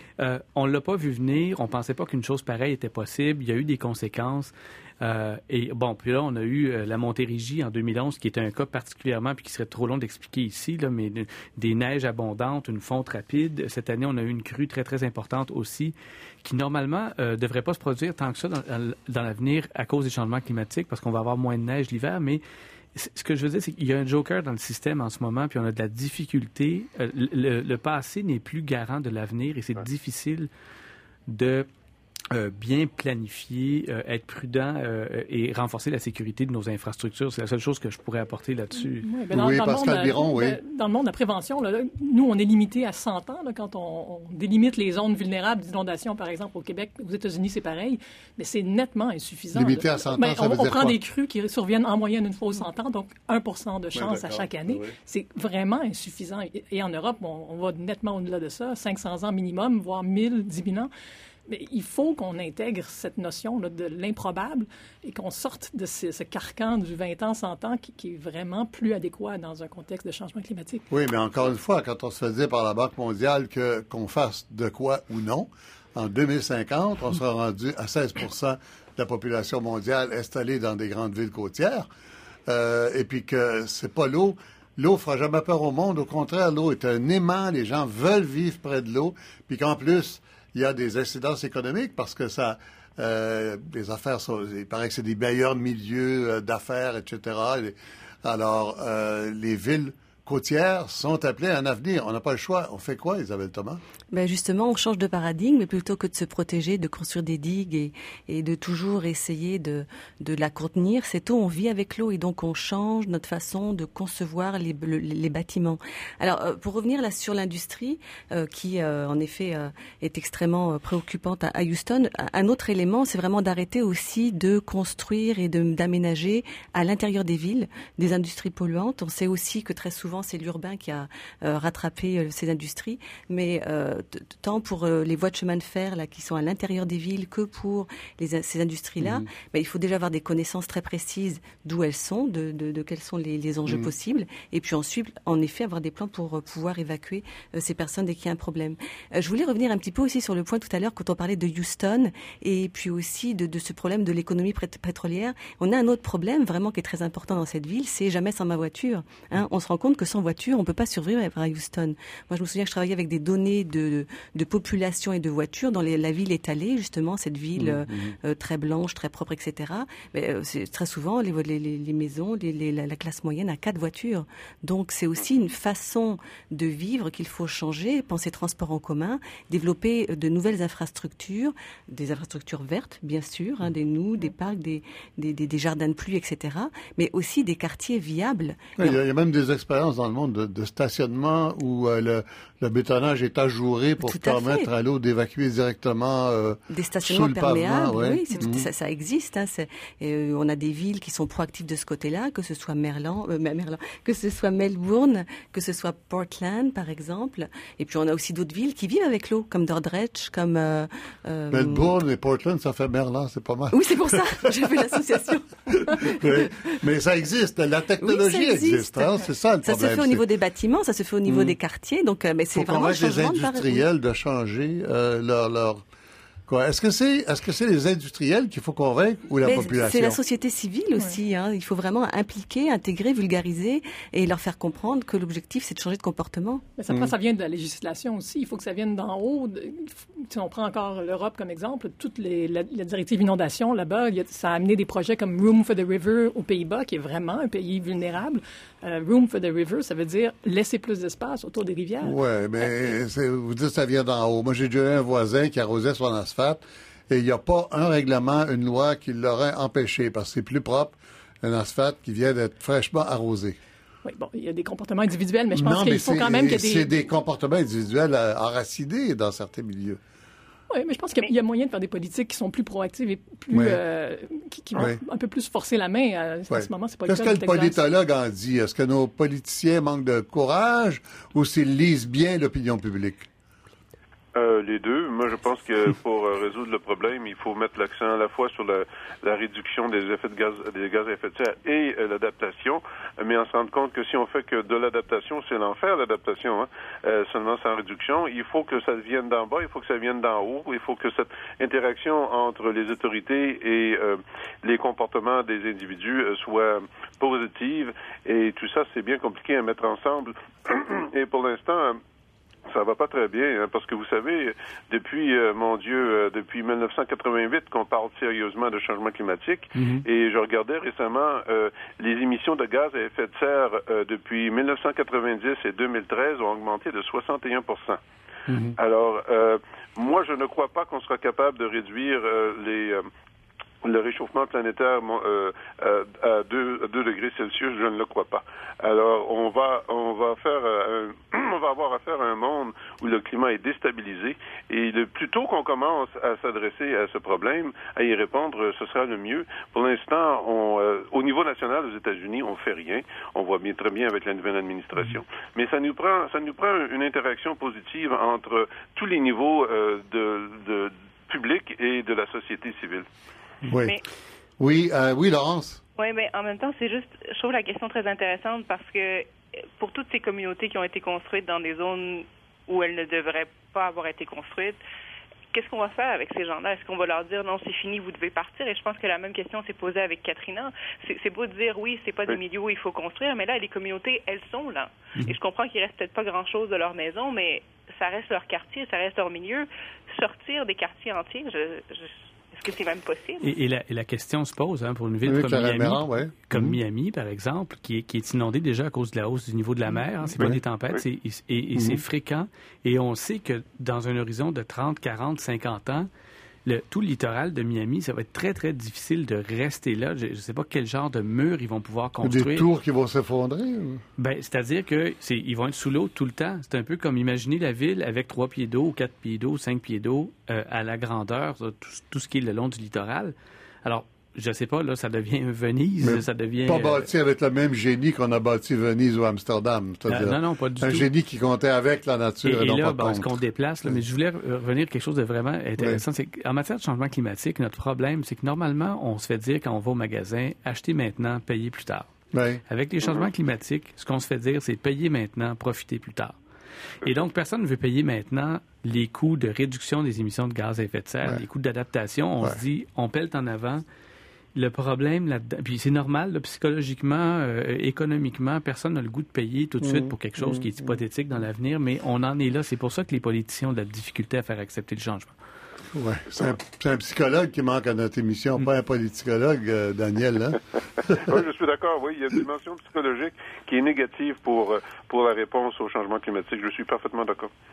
Euh, on ne l'a pas vu venir, on pensait pas qu'une chose pareille était possible, il y a eu des conséquences. Euh, et bon, puis là, on a eu euh, la Montérégie en 2011, qui était un cas particulièrement, puis qui serait trop long d'expliquer ici, là, mais des neiges abondantes, une fonte rapide. Cette année, on a eu une crue très, très importante aussi, qui normalement ne devrait pas se produire tant que ça dans, dans l'avenir à cause des changements climatiques, parce qu'on va avoir moins de neige l'hiver, mais ce que je veux dire, c'est qu'il y a un joker dans le système en ce moment, puis on a de la difficulté. Euh, le, passé n'est plus garant de l'avenir et c'est difficile de euh, bien planifier, euh, être prudent euh, et renforcer la sécurité de nos infrastructures. C'est la seule chose que je pourrais apporter là-dessus. Oui, ben dans, oui Pascal Biron, oui. Dans le monde de la prévention, là, nous, on est limité à 100 ans là, quand on, délimite les zones vulnérables d'inondation, par exemple, au Québec. Aux États-Unis, c'est pareil, mais c'est nettement insuffisant. Limité à 100 ans, ben, ça on, veut on dire prend quoi? des crues qui surviennent en moyenne une fois aux 100 ans, donc 1 de chance à chaque année. C'est vraiment insuffisant. Et, en Europe, on, on va nettement au-delà de ça, 500 ans minimum, voire 1000, 10 000 ans. Mais il faut qu'on intègre cette notion là, de l'improbable et qu'on sorte de ce, carcan du 20 ans, 100 ans qui, est vraiment plus adéquat dans un contexte de changement climatique. Oui, mais encore une fois, quand on se fait par la Banque mondiale qu'on fasse de quoi ou non, en 2050, on sera rendu à 16% de la population mondiale installée dans des grandes villes côtières, euh, et puis que c'est pas l'eau. L'eau fera jamais peur au monde. Au contraire, l'eau est un aimant. Les gens veulent vivre près de l'eau. Puis qu'en plus, il y a des incidences économiques parce que ça, euh, les affaires sont, il paraît que c'est des meilleurs milieux euh, d'affaires, etc. Alors, euh, les villes côtières sont appelées à un avenir. On n'a pas le choix. On fait quoi, Isabelle Thomas? Ben justement, on change de paradigme, mais plutôt que de se protéger, de construire des digues et, de toujours essayer de, la contenir, c'est eau, on vit avec l'eau et donc on change notre façon de concevoir les, bâtiments. Alors, euh, pour revenir là sur l'industrie, euh, qui euh, en effet est extrêmement préoccupante à Houston, un autre élément, c'est vraiment d'arrêter aussi de construire et d'aménager à l'intérieur des villes des industries polluantes. On sait aussi que très souvent, c'est l'urbain qui a euh, rattrapé ces industries, mais tant pour les voies de chemin de fer là qui sont à l'intérieur des villes que pour les, ces industries-là, mmh. ben, il faut déjà avoir des connaissances très précises d'où elles sont, de, de, de, quels sont les, les enjeux mmh. possibles, et puis ensuite, en effet, avoir des plans pour pouvoir évacuer euh, ces personnes dès qu'il y a un problème. Euh, je voulais revenir un petit peu aussi sur le point tout à l'heure quand on parlait de Houston et puis aussi de, de ce problème de l'économie pétrolière. On a un autre problème vraiment qui est très important dans cette ville, c'est jamais sans ma voiture. Hein. On se rend compte que sans voiture, on peut pas survivre à Houston. Moi, je me souviens que je travaillais avec des données de de, population et de voitures dans les, la ville étalée, justement, cette ville mmh, mmh. Euh, très blanche, très propre, etc. Mais euh, très souvent les, les, les maisons, les, la, la, classe moyenne a quatre voitures. Donc c'est aussi une façon de vivre qu'il faut changer, penser transport en commun, développer de nouvelles infrastructures, des infrastructures vertes, bien sûr, hein, des nous, des parcs, des, des, des, des, jardins de pluie, etc. Mais aussi des quartiers viables. Il y, a, il y a même des expériences dans le monde de, de stationnement où euh, le, le bétonnage est ajouré pour permettre à, à l'eau d'évacuer directement euh, des stationnements sous le perméables. pavement, ouais. Oui, mmh. ça, ça, existe. Hein, euh, on a des villes qui sont proactives de ce côté-là, que ce soit Merlan, euh, Merlan, que ce soit Melbourne, que ce soit Portland, par exemple. Et puis on a aussi d'autres villes qui vivent avec l'eau, comme Dordrecht, comme Melbourne et Portland, ça fait Merlan, c'est pas mal. Oui, c'est pour ça. J'ai fait l'association. mais ça existe. La technologie oui, existe. existe hein, c'est ça le. Ça se fait au niveau des bâtiments, ça se fait au niveau mmh. des quartiers. Donc, mais c'est vraiment les industriels de changer euh, leur, leur est-ce que c'est est-ce que c'est les industriels qu'il faut convaincre ou la Mais population C'est la société civile aussi. Ouais. Hein. Il faut vraiment impliquer, intégrer, vulgariser et leur faire comprendre que l'objectif c'est de changer de comportement. Mais ça, mmh. ça vient de la législation aussi. Il faut que ça vienne d'en haut. Si on prend encore l'Europe comme exemple, toute les, la, la directive inondation là-bas, ça a amené des projets comme Room for the River aux Pays-Bas, qui est vraiment un pays vulnérable. Euh, room for the River, ça veut dire laisser plus d'espace autour des rivières. Ouais, mais euh, vous dites que ça vient d'en haut. Moi, j'ai déjà eu un voisin qui arrosait son asphalte et il n'y a pas un règlement, une loi qui l'aurait empêché parce que c'est plus propre un asphalte qui vient d'être fraîchement arrosé. Oui, bon, il y a des comportements individuels, mais je pense qu'il faut quand même qu'il y ait des... C'est des comportements individuels enracinés dans certains milieux. Oui, mais je pense qu'il y a moyen de faire des politiques qui sont plus proactives et plus ouais. euh, qui, qui, vont ouais. un peu plus forcer la main. À, ouais. à ce moment, c'est pas Qu'est-ce que le politologue en dit? Est-ce que nos politiciens manquent de courage ou s'ils lisent bien l'opinion publique? Euh, les deux. Moi, je pense que pour euh, résoudre le problème, il faut mettre l'accent à la fois sur la, la, réduction des effets de gaz, des gaz à effet de serre et euh, l'adaptation, mais on se rend compte que si on fait que de l'adaptation, c'est l'enfer l'adaptation, hein, euh, seulement sans réduction. Il faut que ça vienne d'en bas, il faut que ça vienne d'en haut, il faut que cette interaction entre les autorités et les comportements des individus soit positive. Et tout ça, c'est bien compliqué à mettre ensemble. et pour l'instant Ça va pas très bien, hein, parce que vous savez, depuis, euh, mon Dieu, euh, depuis 1988 qu'on parle sérieusement de changement climatique, Mhm. et je regardais récemment euh, les émissions de gaz à effet de serre euh, depuis 1990 et 2013 ont augmenté de 61 Mhm. Alors, euh, moi, je ne crois pas qu'on sera capable de réduire euh, les euh, le réchauffement planétaire euh, euh, à 2, degrés Celsius, je ne le crois pas. Alors, on va, on va faire, euh, on va avoir affaire à un monde où le climat est déstabilisé, et le plus tôt qu'on commence à s'adresser à ce problème, à y répondre, ce sera le mieux. Pour l'instant, euh, au niveau national aux États-Unis, on fait rien. On voit bien très bien avec la nouvelle administration, mais ça nous prend, ça nous prend une interaction positive entre tous les niveaux euh, de, de public et de la société civile. Oui. Mais- Oui, euh, oui, Laurence. Oui, mais en même temps, c'est juste, je trouve la question très intéressante parce que pour toutes ces communautés qui ont été construites dans des zones où elles ne devraient pas avoir été construites, qu'est-ce qu'on va faire avec ces gens-là? Est-ce qu'on va leur dire non, c'est fini, vous devez partir? Et je pense que la même question s'est posée avec Katrina. C'est beau de dire oui, c'est pas des milieux où il faut construire, mais là, les communautés, elles sont là. Et je comprends qu'il reste peut-être pas grand-chose de leur maison, mais ça reste leur quartier, ça reste leur milieu. Sortir des quartiers entiers, je, je- est-ce que c'est même possible? Et, et la, et la question se pose hein, pour une ville Oui, comme Miami, ouais. comme Mhm. Miami, par exemple, qui est, qui est inondée déjà à cause de la hausse du niveau de la mer. hein. C'est Oui. pas des tempêtes, c'est- et, et c'est Mhm. fréquent. Et on sait que dans un horizon de 30, 40, 50 ans, le, tout le littoral de Miami, ça va être très, très difficile de rester là. Je ne sais pas quel genre de mur ils vont pouvoir Des construire. tours qui vont s'effondrer. ou? Ben, c'est-à-dire que c'est, ils vont être sous l'eau tout le temps. C'est un peu comme imaginer la ville avec trois pieds d'eau, quatre pieds d'eau, cinq pieds d'eau euh, à la grandeur, tout, tout ce qui est le long du littoral. Alors, je sais pas, là, ça devient Venise, Mais ça devient. Pas euh, bâti avec le même génie qu'on a bâti Venise ou Amsterdam. non, non, pas du un tout. génie qui comptait avec la nature Et, et, et non là, pas ce contre. qu'on déplace, là, mais je voulais re- revenir à quelque chose de vraiment intéressant. C'est qu'en matière de changement climatique, notre problème, c'est que normalement, on se fait dire quand on va au magasin, acheter maintenant, payer plus tard. Avec les changements climatiques, ce qu'on se fait dire, c'est payer maintenant, profiter plus tard. Et donc, personne ne veut payer maintenant les coûts de réduction des émissions de gaz à effet de serre, Ouais. les coûts d'adaptation. On Ouais. se dit, on pèle en avant. Le problème là-dedans, puis c'est normal, là, psychologiquement, euh, économiquement, personne n'a le goût de payer tout de suite pour quelque chose qui est hypothétique dans l'avenir, mais on en est là. C'est pour ça que les politiciens ont de la difficulté à faire accepter le changement. Ouais. C'est un, psychologue qui manque à notre émission, pas un politicologue, euh, Daniel. Hein? oui, je suis d'accord. Oui, il y a une dimension psychologique qui est négative pour, euh, pour la réponse au changement climatique. Je suis parfaitement d'accord.